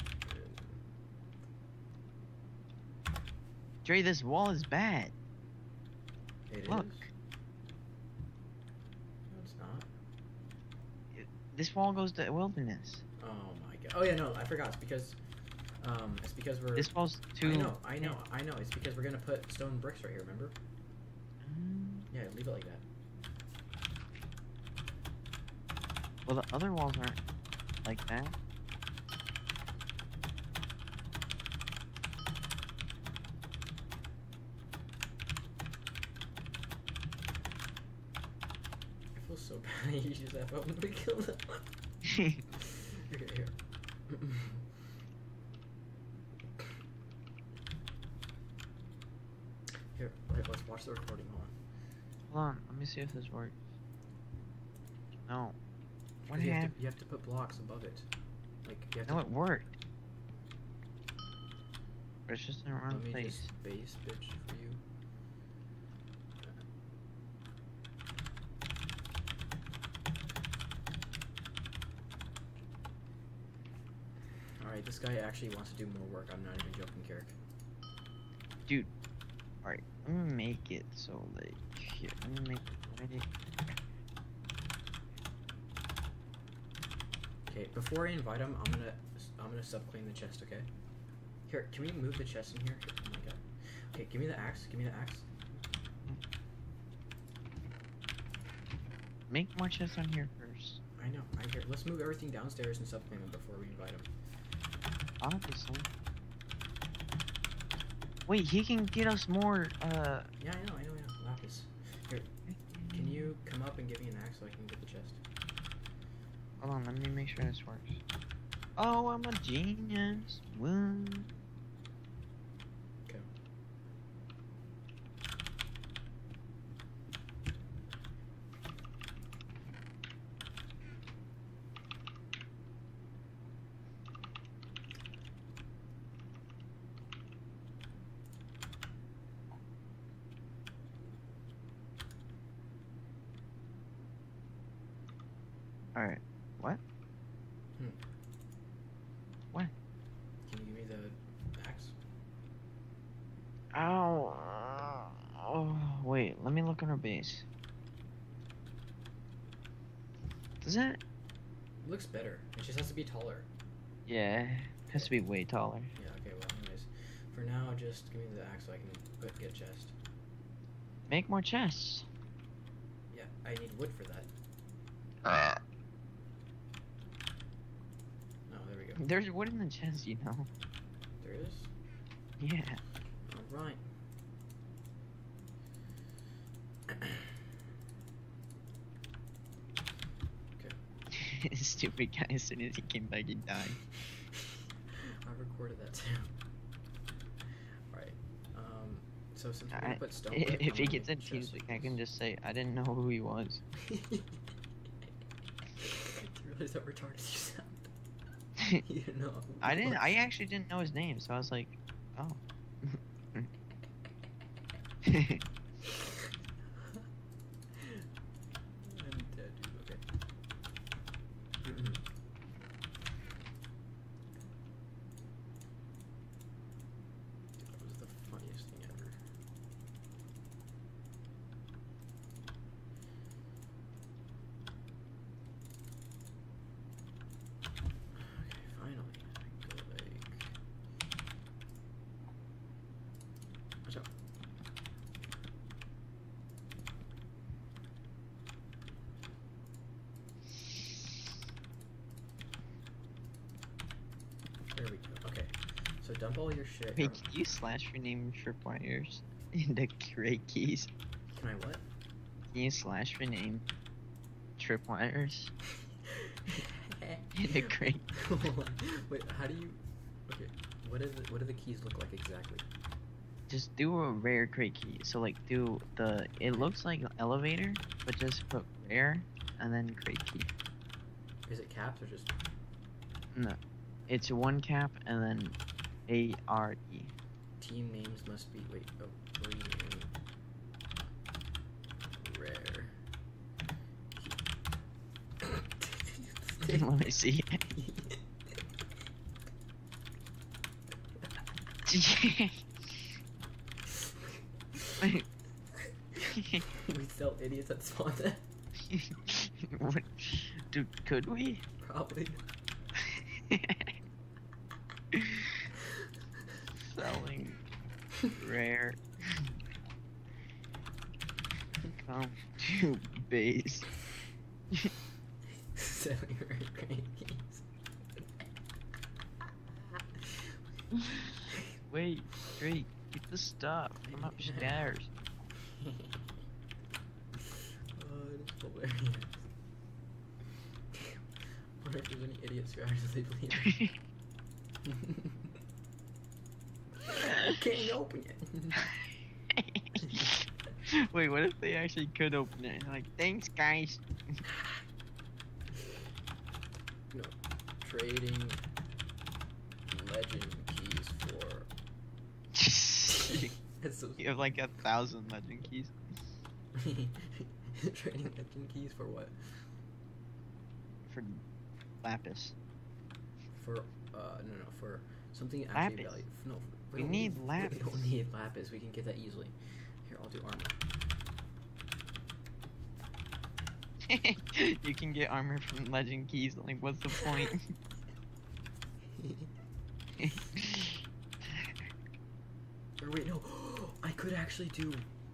Dre, this wall is bad. It is. Look. No, it's not. This wall goes to wilderness. Oh my god. Oh yeah, no, I forgot. It's because, um, it's because we're. This wall's too. I know, I know, I know. It's because we're gonna put stone bricks right here. Remember? Mm, Yeah, leave it like that. Well, the other walls aren't like that. I feel so bad. you just have open to kill them. okay, here. here, wait, let's watch the recording. Hold on. Hold on, let me see if this works. No. What you, have to, you have to put blocks above it. Like you have No, to. it worked. But it's just in the Let wrong me place. just space bitch for you. Alright, this guy actually wants to do more work. I'm not even joking, Carrick. Dude. Alright, let me make it so like here. Let me make it ready. Okay, before I invite him, I'm gonna I'm gonna subclaim the chest. Okay. Here, can we move the chest in here? Oh my god. Okay, give me the axe. Give me the axe. Make more chests on here first. I know. I hear. Let's move everything downstairs and subclaim them before we invite him. Obviously. Wait, he can get us more. Uh. Yeah, I know. I know. I know. Lapis. Here, can you come up and give me an axe so I can get the chest? Hold on, let me make sure this works. Oh, I'm a genius. Woo. Okay. Alright. What? Hmm. What? Can you give me the axe? Ow. Oh, wait. Let me look on our base. Does that? It looks better. It just has to be taller. Yeah. It has to be way taller. Yeah. Okay. Well, anyways, for now, just give me the axe so I can put, get chest. Make more chests. Yeah. I need wood for that. Ah. Oh, there we go. There's wood in the chest, you know. There is. Yeah. All right. Stupid guy, as soon as he came back, he died. I recorded that too. Alright. Um, so since I, put stone if if he gets a make team chest I can just say, I didn't know who he was. Do you realize how retarded you sound? you know. I didn't. I actually didn't know his name, so I was like, oh. I'm dead, dude. Okay. that was the funniest thing ever. Okay, finally. Go like. Watch out. There we go. Okay. So dump Wait, can you slash rename tripwires into crate keys? Can I what? Can you slash rename tripwires into crate? Wait, how do you? Okay, what is it? What do the keys look like exactly? Just do a rare crate key. So like do the. It looks like an elevator, but just put rare and then crate key. Is it caps or just? No, it's one cap and then A R E. Team names must be. Wait. Oh, rename. Rare. Let me see. we sell idiots at spawn. what? Dude, could we? Probably. Rare. Come to base. Selling rare crate keys. Wait, Drake, get the stuff from upstairs. oh, it's hilarious. wonder if there's any idiots who actually believe. Can't open it. Wait, what if they actually could open it? Like, thanks, guys. No, trading legend keys for. So. you have like a thousand legend keys. Trading legend keys for what? For lapis. For uh no no for something actually Lapis. value. No, We don't need We don't need lapis. We can get that easily. Here, I'll do armor. you can get armor from legend keys. Like, what's the point? or wait, no. I could actually do